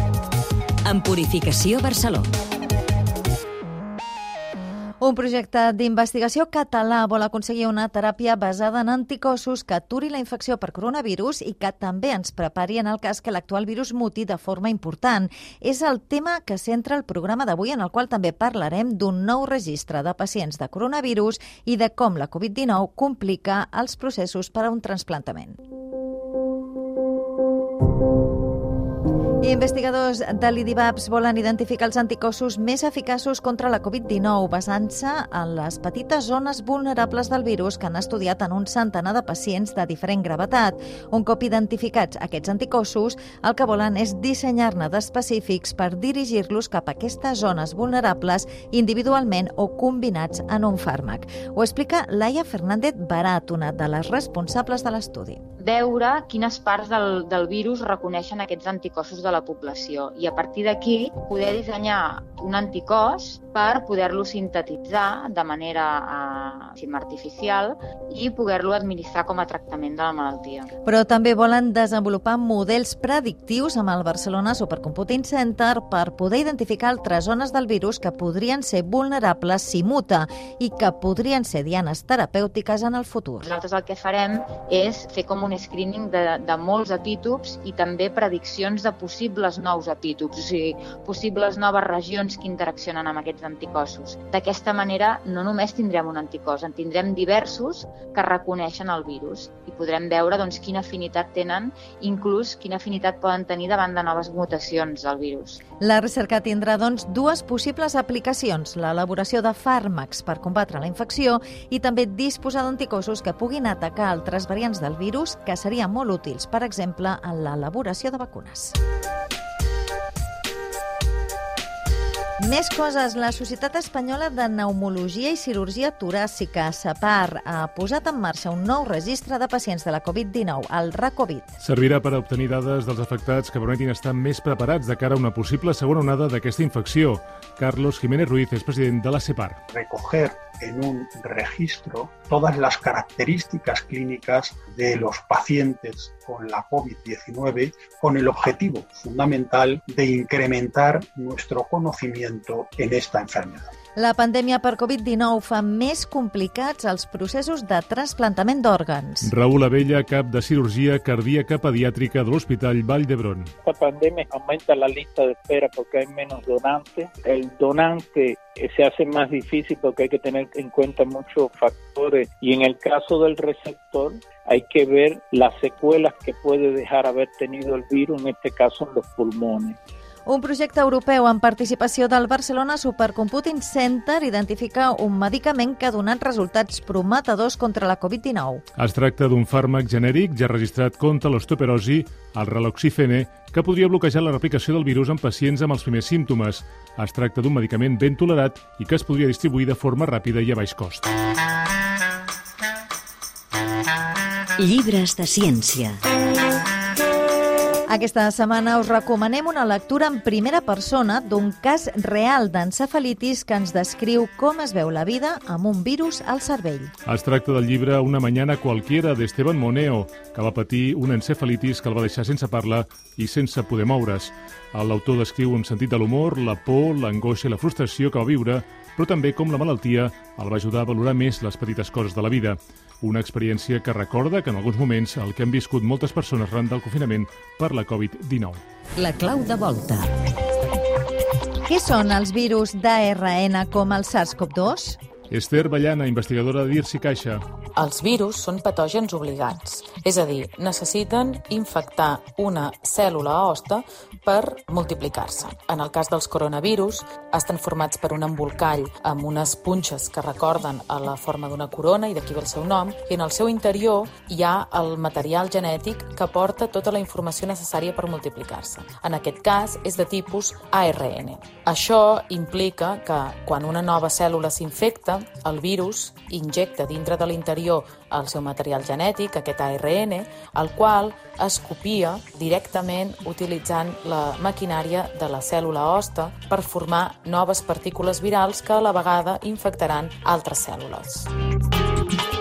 En Purificació Barcelona. Un projecte d'investigació català vol aconseguir una teràpia basada en anticossos que aturi la infecció per coronavirus i que també ens prepari en el cas que l'actual virus muti de forma important. És el tema que centra el programa d'avui, en el qual també parlarem d'un nou registre de pacients de coronavirus i de com la Covid-19 complica els processos per a un transplantament. Investigadors de l'IDIVAPS volen identificar els anticossos més eficaços contra la Covid-19 basant-se en les petites zones vulnerables del virus que han estudiat en un centenar de pacients de diferent gravetat. Un cop identificats aquests anticossos, el que volen és dissenyar-ne d'específics per dirigir-los cap a aquestes zones vulnerables individualment o combinats en un fàrmac. Ho explica Laia Fernández Barat, una de les responsables de l'estudi. Veure quines parts del, del virus reconeixen aquests anticossos de la població i a partir d'aquí poder dissenyar un anticòs per poder-lo sintetitzar de manera eh, artificial i poder-lo administrar com a tractament de la malaltia. Però també volen desenvolupar models predictius amb el Barcelona Supercomputing Center per poder identificar altres zones del virus que podrien ser vulnerables si muta i que podrien ser dianes terapèutiques en el futur. Nosaltres el que farem és fer com un screening de, de molts epítops i també prediccions de possibles nous epítops, o sigui, possibles noves regions que interaccionen amb aquests anticossos. D'aquesta manera no només tindrem un anticòs, en tindrem diversos que reconeixen el virus i podrem veure doncs, quina afinitat tenen, inclús quina afinitat poden tenir davant de noves mutacions del virus. La recerca tindrà doncs, dues possibles aplicacions, l'elaboració de fàrmacs per combatre la infecció i també disposar d'anticossos que puguin atacar altres variants del virus que serien molt útils, per exemple, en l'elaboració de vacunes. Més coses. La Societat Espanyola de Pneumologia i Cirurgia Toràcica, SAPAR, ha posat en marxa un nou registre de pacients de la Covid-19, el RACOVID. Servirà per obtenir dades dels afectats que permetin estar més preparats de cara a una possible segona onada d'aquesta infecció. Carlos Jiménez Ruiz és president de la SEPAR. Recoger en un registro todas las características clínicas de los pacientes con la COVID-19 con el objetivo fundamental de incrementar nuestro conocimiento en esta enfermedad. La pandèmia per Covid-19 fa més complicats els processos de trasplantament d'òrgans. Raúl Abella, cap de cirurgia cardíaca pediàtrica de l'Hospital Vall d'Hebron. Esta pandemia aumenta la lista de espera porque hay menos donantes. El donante se hace más difícil porque hay que tener en cuenta muchos factores y en el caso del receptor hay que ver las secuelas que puede dejar haber tenido el virus, en este caso en los pulmones. Un projecte europeu amb participació del Barcelona Supercomputing Center identifica un medicament que ha donat resultats prometedors contra la Covid-19. Es tracta d'un fàrmac genèric ja registrat contra l'osteoperosi, el reloxifene, que podria bloquejar la replicació del virus en pacients amb els primers símptomes. Es tracta d'un medicament ben tolerat i que es podria distribuir de forma ràpida i a baix cost. Llibres de ciència. Aquesta setmana us recomanem una lectura en primera persona d'un cas real d'encefalitis que ens descriu com es veu la vida amb un virus al cervell. Es tracta del llibre Una mañana cualquiera d'Esteban Moneo, que va patir una encefalitis que el va deixar sense parlar i sense poder moure's. L'autor descriu un sentit de l'humor, la por, l'angoixa i la frustració que va viure, però també com la malaltia el va ajudar a valorar més les petites coses de la vida. Una experiència que recorda que en alguns moments el que han viscut moltes persones ran del confinament per la Covid-19. La clau de volta. Què són els virus d'ARN com el SARS-CoV-2? Esther Ballana, investigadora de DIRS i Caixa. Els virus són patògens obligats, és a dir, necessiten infectar una cèl·lula hoste per multiplicar-se. En el cas dels coronavirus, estan formats per un embolcall amb unes punxes que recorden a la forma d'una corona i d'aquí ve el seu nom, i en el seu interior hi ha el material genètic que porta tota la informació necessària per multiplicar-se. En aquest cas, és de tipus ARN. Això implica que quan una nova cèl·lula s'infecta, el virus injecta dintre de l'interior el seu material genètic, aquest ARN, el qual es copia directament utilitzant la maquinària de la cèl·lula hoste per formar noves partícules virals que a la vegada infectaran altres cèl·lules.